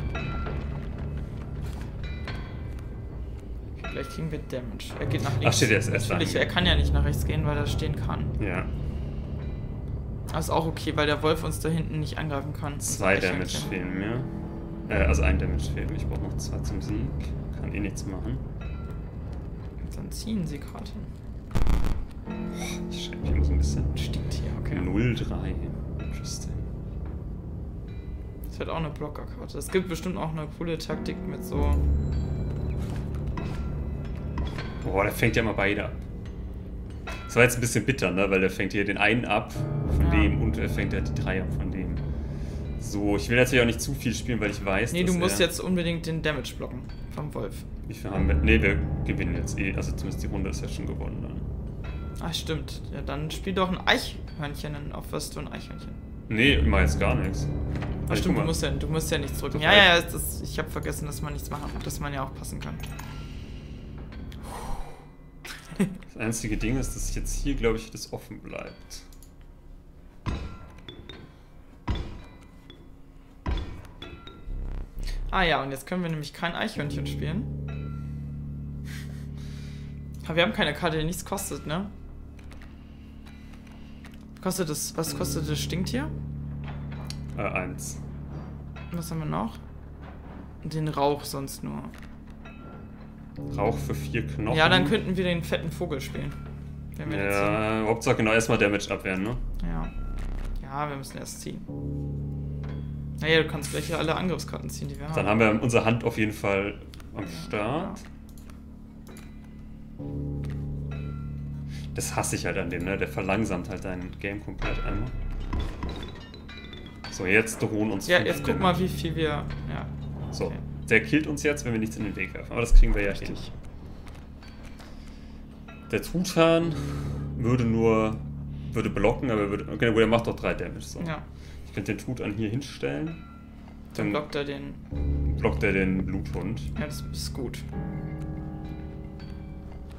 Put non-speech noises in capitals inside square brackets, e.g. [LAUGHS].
Gleich kriegen wir Damage. Er geht nach links. Ach, steht jetzt erst Natürlich, er kann ja nicht nach rechts gehen, weil er stehen kann. Ja. Das ist auch okay, weil der Wolf uns da hinten nicht angreifen kann. Zwei Damage okay. fehlen mir. Äh, also ein Damage fehlt mir. Ich brauche noch zwei zum Sieg. Kann eh nichts machen. Dann ziehen sie Karten. Ich schreibe hier mal so ein bisschen. Stinkt hier, okay. 0-3. Interesting. Das wird auch eine Blockerkarte. Es gibt bestimmt auch eine coole Taktik mit so. Boah, der fängt ja mal beide ab. Das war jetzt ein bisschen bitter, ne? Weil der fängt hier den einen ab von Ja. dem und er fängt ja die drei ab von dem. So, ich will natürlich auch nicht zu viel spielen, weil ich weiß, Nee, du musst jetzt unbedingt den Damage blocken vom Wolf. Wie viel haben wir? Ne, wir gewinnen jetzt eh. Also zumindest die Runde ist ja schon gewonnen dann. Ach, stimmt. Ja, dann spiel doch ein Eichhörnchen. Dann opferst du ein Eichhörnchen. Nee, ich mach jetzt gar nichts. Ach, stimmt, du musst, ja, du musst ja nichts drücken. Doch, Ja, halt. ja, ja, das, ich habe vergessen, dass man nichts machen dass man ja auch passen kann. [LAUGHS] Das einzige Ding ist, dass jetzt hier, glaube ich, das offen bleibt. Ah ja, und jetzt können wir nämlich kein Eichhörnchen spielen. Aber wir haben keine Karte, die nichts kostet, ne? Kostet das, was kostet das Stinktier? Äh, eins. Was haben wir noch? Den Rauch sonst nur. Rauch für vier Knochen. Ja, dann könnten wir den fetten Vogel spielen. Wenn wir jetzt Ja, Hauptsache genau erstmal Damage abwehren, ne? Ja. Ja, wir müssen erst ziehen. Naja, du kannst gleich hier alle Angriffskarten ziehen, die wir haben. Dann haben wir unsere Hand auf jeden Fall am Start. Das hasse ich halt an dem, ne? Der verlangsamt halt dein Game komplett einmal. So, jetzt drohen uns Ja, jetzt guck mal, wie viel wir. Ja. So, okay. Der killt uns jetzt, wenn wir nichts in den Weg werfen. Aber das kriegen wir ja hin. Richtig. Der Truthahn würde nur würde blocken, aber würde, okay, der macht doch drei Damage. So. Ja. Ich könnte den Truthahn hier hinstellen. Dann Dann blockt er den. blockt er den Bluthund. Ja, das ist gut.